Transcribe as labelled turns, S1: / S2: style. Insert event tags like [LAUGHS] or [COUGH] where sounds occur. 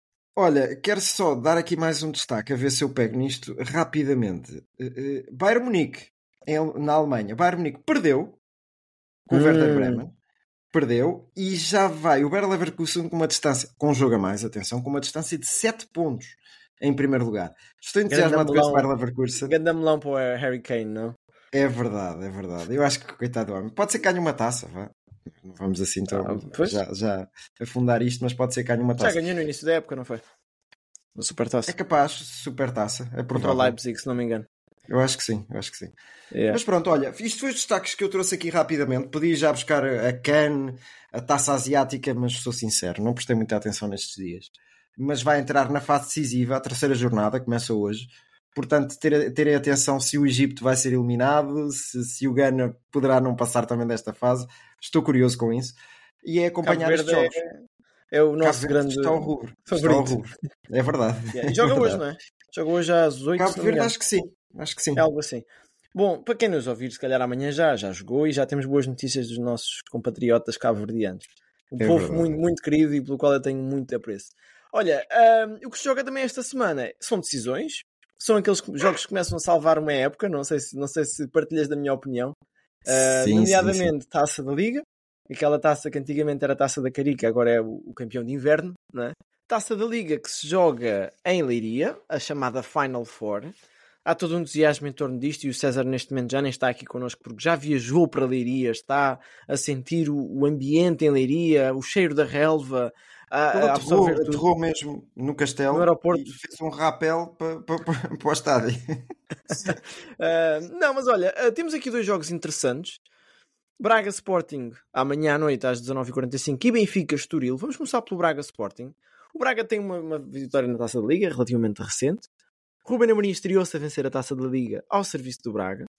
S1: Olha, quero só dar aqui mais um destaque, a ver se eu pego nisto rapidamente. Uh, uh, Bayern Munique, em, na Alemanha. Bayern Munique perdeu com o
S2: Hum.
S1: Werder Bremen. Perdeu e já vai o Bayer Leverkusen com uma distância, com um jogo a mais, atenção, com uma distância de 7 pontos em primeiro lugar. Estou entusiasmado com esse. Bayer Leverkusen.
S2: Ganda melão para o Harry Kane, não?
S1: É verdade, é verdade. Eu acho que, coitado do homem, pode ser que ganhe uma taça, vá. Não vamos assim então
S2: Ah,
S1: já, já afundar isto, mas pode ser que ganhe uma
S2: Já
S1: taça.
S2: ganhou no início da época, não foi? Na Supertaça.
S1: É capaz, super taça, é
S2: Contra o. Leipzig, se não me engano.
S1: Eu acho que sim, eu acho que sim.
S2: Yeah.
S1: Mas pronto, olha, isto foi os destaques que eu trouxe aqui rapidamente. Podia já buscar a CAN, a taça asiática, mas sou sincero, não prestei muita atenção nestes dias. Mas vai entrar na fase decisiva, a terceira jornada, começa hoje. Portanto, ter- terem atenção se o Egito vai ser eliminado, se, se o Ghana poderá não passar também desta fase. Estou curioso com isso. E é acompanhar
S2: Cabo
S1: estes jogos.
S2: É, é o
S1: Cabo
S2: nosso
S1: Verde
S2: grande
S1: está ao rubro. Está
S2: favorito.
S1: ao rubro. É verdade.
S2: Yeah, e joga
S1: É
S2: hoje,
S1: verdade.
S2: não é? Joga hoje às 8
S1: Cabo Verde, acho que sim. Acho que sim.
S2: É algo assim. Bom, para quem nos ouvir, se calhar amanhã já, já jogou e já temos boas notícias dos nossos compatriotas cabo-verdianos. Um
S1: É
S2: povo muito, muito querido e pelo qual eu tenho muito apreço. Olha, ahm, o que se joga também esta semana são decisões. São aqueles jogos que começam a salvar uma época. Não sei se, não sei se partilhas da minha opinião. Ah,
S1: Sim, sim,
S2: nomeadamente taça da Liga, aquela taça que antigamente era a taça da Carica, agora é o, o campeão de inverno, não é? Taça da Liga que se joga em Leiria, a chamada Final Four. Há todo um entusiasmo em torno disto e o César neste momento já nem está aqui connosco porque já viajou para Leiria, está a sentir o, o ambiente em Leiria, o cheiro da relva, a, a
S1: aterrou, aterrou mesmo no castelo
S2: No aeroporto.
S1: e fez um rapel para, para, para, [LAUGHS] para o estádio.
S2: Ah, não, mas olha, ah, temos aqui dois jogos interessantes. Braga Sporting, amanhã à noite às 19h45 e Benfica Estoril. Vamos começar pelo Braga Sporting. O Braga tem uma, uma vitória na Taça da Liga, relativamente recente. Ruben Amorim estreou-se a vencer a Taça da Liga ao serviço do Braga.